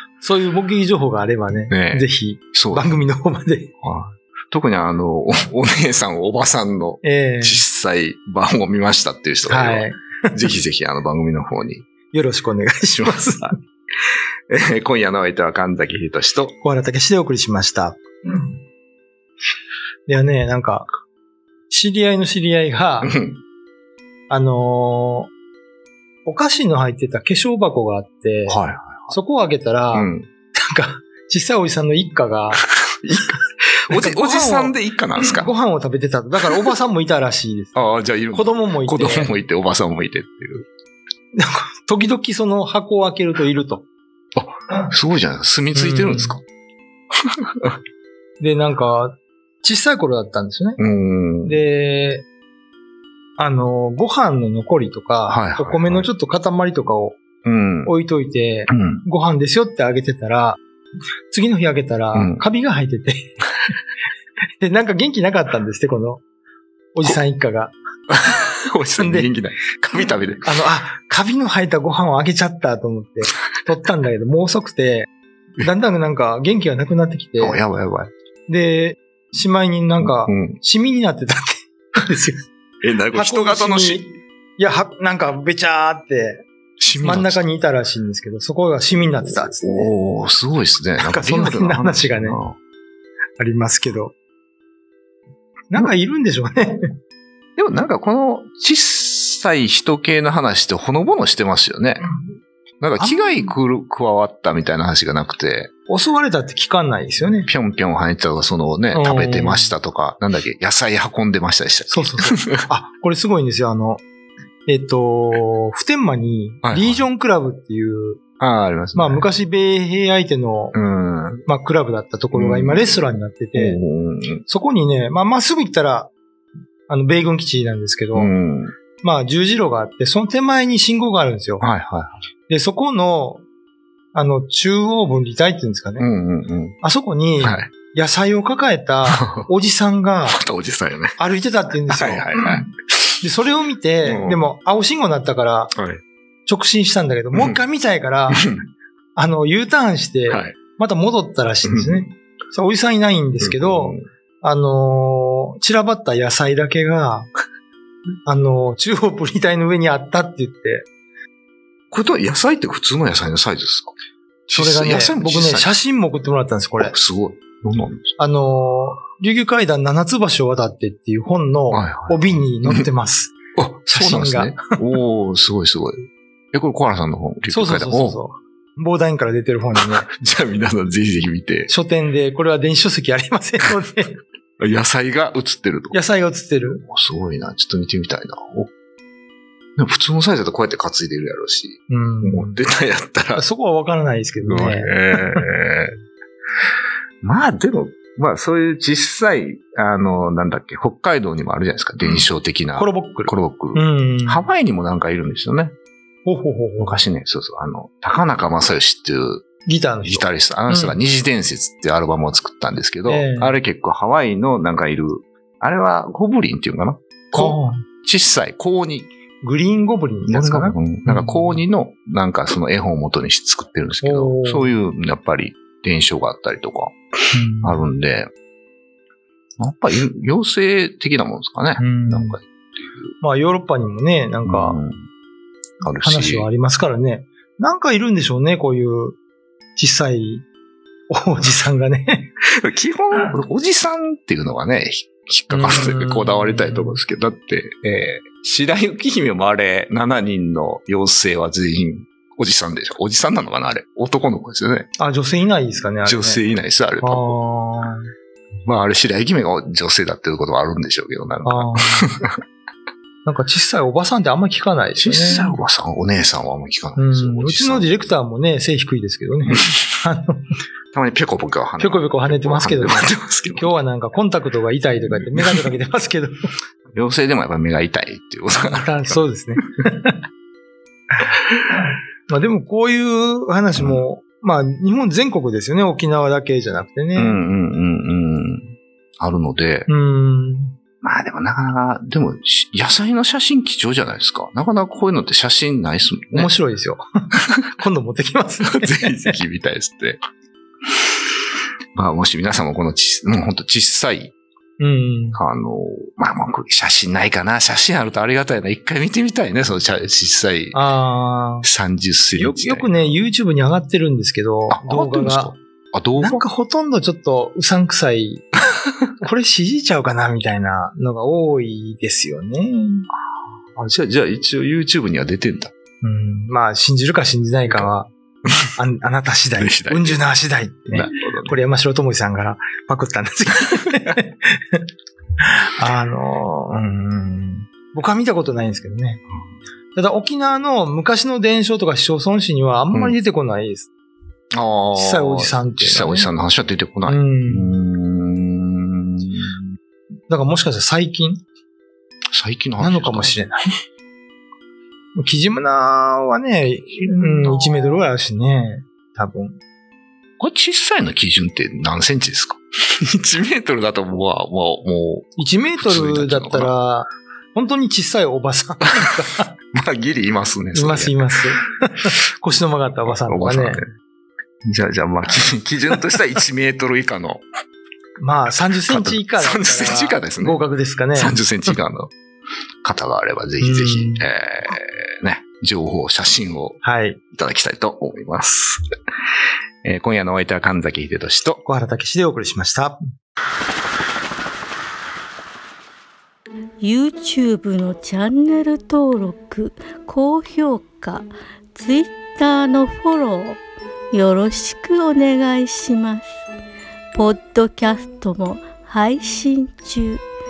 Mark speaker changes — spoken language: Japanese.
Speaker 1: そういう目撃情報があればね、
Speaker 2: ねえ
Speaker 1: ぜひ
Speaker 2: そう。
Speaker 1: 番組の方まで、
Speaker 2: はい特にあの、お お姉さん、おばさんの
Speaker 1: ええ
Speaker 2: 実際版を見ましたっていう人がいれば
Speaker 1: は い、
Speaker 2: ぜひぜひあの番組の方に
Speaker 1: よろしくお願いし
Speaker 2: し
Speaker 1: ま
Speaker 2: ます す。。はいえー今夜のお相手は神崎秀俊と、
Speaker 1: 小原武史でお送りしました。いやね、なんか、知り合いの知り合いが、あのーお菓子の入ってた化粧箱があって、
Speaker 2: はい。
Speaker 1: そこを開けたら、
Speaker 2: う
Speaker 1: なん
Speaker 2: ん。
Speaker 1: か、小さいおじさんの一家が、
Speaker 2: おじ、おじさんで一家なんですか
Speaker 1: ご飯を食べてたと。だからおばさんもいたらし いです。
Speaker 2: ああ、じゃあいる
Speaker 1: 子供もいて
Speaker 2: 子、供もいて、おばさんもいてっていう。
Speaker 1: 時々その箱を開けるといると。
Speaker 2: すごいじゃないですか。住み着いてるんですか
Speaker 1: で、なんか、小さい頃だったんですよね。
Speaker 2: うん。
Speaker 1: で、あの、ご飯の残りとか、
Speaker 2: はいはいはい
Speaker 1: お米のちょっと塊とかを
Speaker 2: うん。
Speaker 1: 置いといて、
Speaker 2: うん。
Speaker 1: ご飯ですよってあげてたら、次の日あげたら
Speaker 2: うん、
Speaker 1: カビが生えてて、 で、なんか元気なかったんですって、この、おじさん一家が。
Speaker 2: おじさんで元気ない。髪食べて。
Speaker 1: あの、あ、カビの生えたご飯をあげちゃったと思って、取ったんだけど、もう遅くて、だんだんなんか元気がなくなってきて、
Speaker 2: あやばいやばい。
Speaker 1: で、しまいになんか
Speaker 2: う、ん。
Speaker 1: シミになってたって、ですよ。
Speaker 2: え、なにこれ人型の
Speaker 1: 箱
Speaker 2: し、
Speaker 1: にいや、は、なんか、べちゃーって、
Speaker 2: シミ
Speaker 1: 真
Speaker 2: なん
Speaker 1: ん
Speaker 2: です
Speaker 1: 中にいたらしいんですけど、そこがシミになってたっつってね
Speaker 2: おおすごいですね。なん
Speaker 1: かそんな話が
Speaker 2: リア
Speaker 1: ね
Speaker 2: ルな話
Speaker 1: ありますけど。なんかいるんでしょうね。
Speaker 2: でもなんかこの小さい人系の話ってほのぼのしてますよね。なんか危害くる加わったみたいな話がなくて、
Speaker 1: 襲われたって聞かないですよね。
Speaker 2: ぴょんぴょん跳ねてたとか、そのね
Speaker 1: う、ん
Speaker 2: 食べてましたとか、なんだっけ、野菜運んでましたでしたっけ
Speaker 1: そうそうそう。あ、これすごいんですよ。あの、えっと、普天間に
Speaker 2: はい、はい
Speaker 1: リージョンクラブっていう、
Speaker 2: ああ、ありますね。
Speaker 1: まあ、昔米兵相手の、
Speaker 2: うん。
Speaker 1: まあクラブだったところが
Speaker 2: う
Speaker 1: 今
Speaker 2: ん
Speaker 1: レストランになってて、
Speaker 2: う
Speaker 1: そこにね、まあまっすぐ行ったら、あの、米軍基地なんですけど、
Speaker 2: ん。うん。はい
Speaker 1: まあ十字路があって、その手前に信号があるんですよ。
Speaker 2: はいは
Speaker 1: で、そこの、あの、中央分離帯っていうんですかね。
Speaker 2: い。うんうんう
Speaker 1: あそこに
Speaker 2: ん。、 はい。
Speaker 1: 野菜を抱えたおじさんが
Speaker 2: またおじさんよね。
Speaker 1: 歩いてたって言うんですよ。
Speaker 2: はいはいはい。
Speaker 1: で、それを見て、
Speaker 2: うん
Speaker 1: でも、青信号になったから
Speaker 2: はい、
Speaker 1: 直進したんだけど、
Speaker 2: うん
Speaker 1: もう一回見たいから、あの、U ターンして、
Speaker 2: はい。
Speaker 1: また戻ったらしいんですね。そしたらおじさんいないんですけど、あのー散らばった野菜だけが、あのー中央分離帯の上にあったって言って、
Speaker 2: これと野菜って普通の野菜のサイズですか
Speaker 1: それがね
Speaker 2: 野菜、も
Speaker 1: 僕
Speaker 2: 小
Speaker 1: ね、
Speaker 2: さい
Speaker 1: 写真も送ってもらったんです、これ
Speaker 2: あ。すごい。どうなんです
Speaker 1: あのー琉球階段七つ橋を渡ってっていう本の
Speaker 2: かはいはい。
Speaker 1: 帯に載ってます。
Speaker 2: あ、そうなんですね。おおすごいすごい。え、これ小原さんの本、
Speaker 1: そうそうそうそう
Speaker 2: お
Speaker 1: そう。防弾院から出てる本にね、
Speaker 2: じゃあ皆さんぜひぜひ見て、
Speaker 1: 書店で、これは電子書籍ありませんので、
Speaker 2: 野菜が映ってると。
Speaker 1: 野菜が写ってる。
Speaker 2: おすごいな。ちょっと見てみたいな。おでも普通のサイズだとこうやって担いでるやろうし、
Speaker 1: う
Speaker 2: 持ってたやったら
Speaker 1: ん。、そこはわからないですけどね。
Speaker 2: えー まあでも、まあそういう実際、あの、なんだっけ、北海道にもあるじゃないですか、伝承的な。
Speaker 1: コロボックル。
Speaker 2: コロボックル
Speaker 1: うん。
Speaker 2: ハワイにもなんかいるんですよね。
Speaker 1: ほうほうほうほう
Speaker 2: 昔ね、そうそう、あの、高中正義っていう
Speaker 1: ギターの
Speaker 2: ギ
Speaker 1: 人。
Speaker 2: タリスト、あの人が
Speaker 1: うん
Speaker 2: 二次伝説っていうアルバムを作ったんですけど、
Speaker 1: ええ
Speaker 2: あれ結構ハワイのなんかいる、あれはゴブリンっていうのかなこ
Speaker 1: ああ
Speaker 2: 小さい高二
Speaker 1: グリーンゴブリンで
Speaker 2: なん
Speaker 1: すかな
Speaker 2: か、うんなんか高二の、なんかその絵本を元にして作ってるんですけど
Speaker 1: お、ー
Speaker 2: そういう、やっぱり、伝承があったりとか、あるんで、やっぱり、妖精的なもんですかね
Speaker 1: う。ん
Speaker 2: なんか、
Speaker 1: まあヨーロッパにもね、なん
Speaker 2: う
Speaker 1: か
Speaker 2: んあるし。
Speaker 1: 話はありますからね。なんかいるんでしょうね、こういう小さいおじさんが ね。
Speaker 2: 基本、おじさんっていうのがね、ひ引っかかるという
Speaker 1: うん
Speaker 2: か、こだわりたいところですけど、だって、えー白雪姫もあれ、7人の妖精は全員、おじさんでしょ。おじさんなのかなあれ。男の子ですよね。
Speaker 1: あ、女性いないですかね、あれね
Speaker 2: 女性いないですよ、あれ
Speaker 1: あ
Speaker 2: 多分。まあ、あれ、白雪姫が女性だっていうことはあるんでしょうけど、なん
Speaker 1: あ。
Speaker 2: か。
Speaker 1: ああ。なんか小さいおばさんってあんま聞かないです
Speaker 2: 小
Speaker 1: よね。
Speaker 2: さいおばさん、お姉さんはあんま聞かな
Speaker 1: う
Speaker 2: いですよ。
Speaker 1: ん、
Speaker 2: お
Speaker 1: う
Speaker 2: じ
Speaker 1: ち
Speaker 2: さん
Speaker 1: のディレクターもね、背低いですけどね。あの
Speaker 2: たまにぴょこぴょこ跳ね
Speaker 1: ぴょこぴょこ跳ねてますけどね
Speaker 2: ぴょこ ぴょこ跳ねてますけど
Speaker 1: 今日はなんかコンタクトが痛いとか言ってメガネかけてますけど。
Speaker 2: 妖精でもやっぱ目が痛いっていうことがある。
Speaker 1: そうですね。 まあでもこういう話も、まあ日本全国ですよね。沖縄だけじゃなく
Speaker 2: う
Speaker 1: て
Speaker 2: んう
Speaker 1: ね。
Speaker 2: んうんうん。あるので、
Speaker 1: うん。
Speaker 2: まあでもなかなか、でもし野菜の写真貴重じゃないですか。なかなかこういうのって写真ないっすもんね。
Speaker 1: 面白い ですよ。今度持ってき ます、ね。
Speaker 2: ぜひぜひ見たいですって。まあもし皆さんもこのち、もうほんと小さい、
Speaker 1: うん。
Speaker 2: あの、まあもうこれ写真ないかな。写真あるとありがたいな。一回見てみたいね、その写小さい
Speaker 1: ああ。
Speaker 2: 30センチ。
Speaker 1: よよくね、YouTube に上がってるんですけど
Speaker 2: あ、、
Speaker 1: 動
Speaker 2: 動画
Speaker 1: 画が
Speaker 2: が。。あ、動画
Speaker 1: なんかほとんどちょっとうさんくさい、 これ CG ちゃうかなみたいなのが多いですよね。
Speaker 2: あじゃあ、じゃあ一応 YouTube には出てんだ。
Speaker 1: うん、まあ信じるか信じないかはああなた次第
Speaker 2: 俺次、第
Speaker 1: うんじゅな次第ってね
Speaker 2: な。るほどね。
Speaker 1: これ山城智司さんからパクったんです けど。あの、うん、僕は見たことないんですけどね。ただ沖縄の昔の伝承とか市町村市にはあんまり出てこないです。
Speaker 2: ああ。
Speaker 1: 小さいおじさんってい
Speaker 2: 小
Speaker 1: うのはね
Speaker 2: さいおじさんの話は出てこな
Speaker 1: う。
Speaker 2: い。うんん。
Speaker 1: だからもしかしたら最近
Speaker 2: 最近の話
Speaker 1: なのかもしれない。キジムナはね、うん、1メートルぐらいあるしね、多分。
Speaker 2: これ小さいの基準って何センチですか ?1 メートルだともう、もう、も
Speaker 1: 1メートルだったら、本当に小さいおばさ ん。
Speaker 2: う、まあギリいますね。
Speaker 1: います、
Speaker 2: それ
Speaker 1: います。腰の曲がったおばさんと
Speaker 2: お
Speaker 1: か
Speaker 2: ばさんね
Speaker 1: ね。。
Speaker 2: じゃあ、じゃあ、まあ、基基準としては1メートル以下の、
Speaker 1: まあ、30センチ以下だった
Speaker 2: 30
Speaker 1: ら。
Speaker 2: センチ以下ですね
Speaker 1: 合格ですかね。
Speaker 2: 30センチ以下の方があれば、ぜひぜひ
Speaker 1: う、ん
Speaker 2: えー、ね、情報、写真を
Speaker 1: はい。
Speaker 2: いただきたいと思います。えー今夜のお相手は神崎秀俊と、
Speaker 1: 小原武史でお送りしました。
Speaker 3: YouTube のチャンネル登録高評価 Twitter のフォローよろしくお願いしますポッドキャストも配信中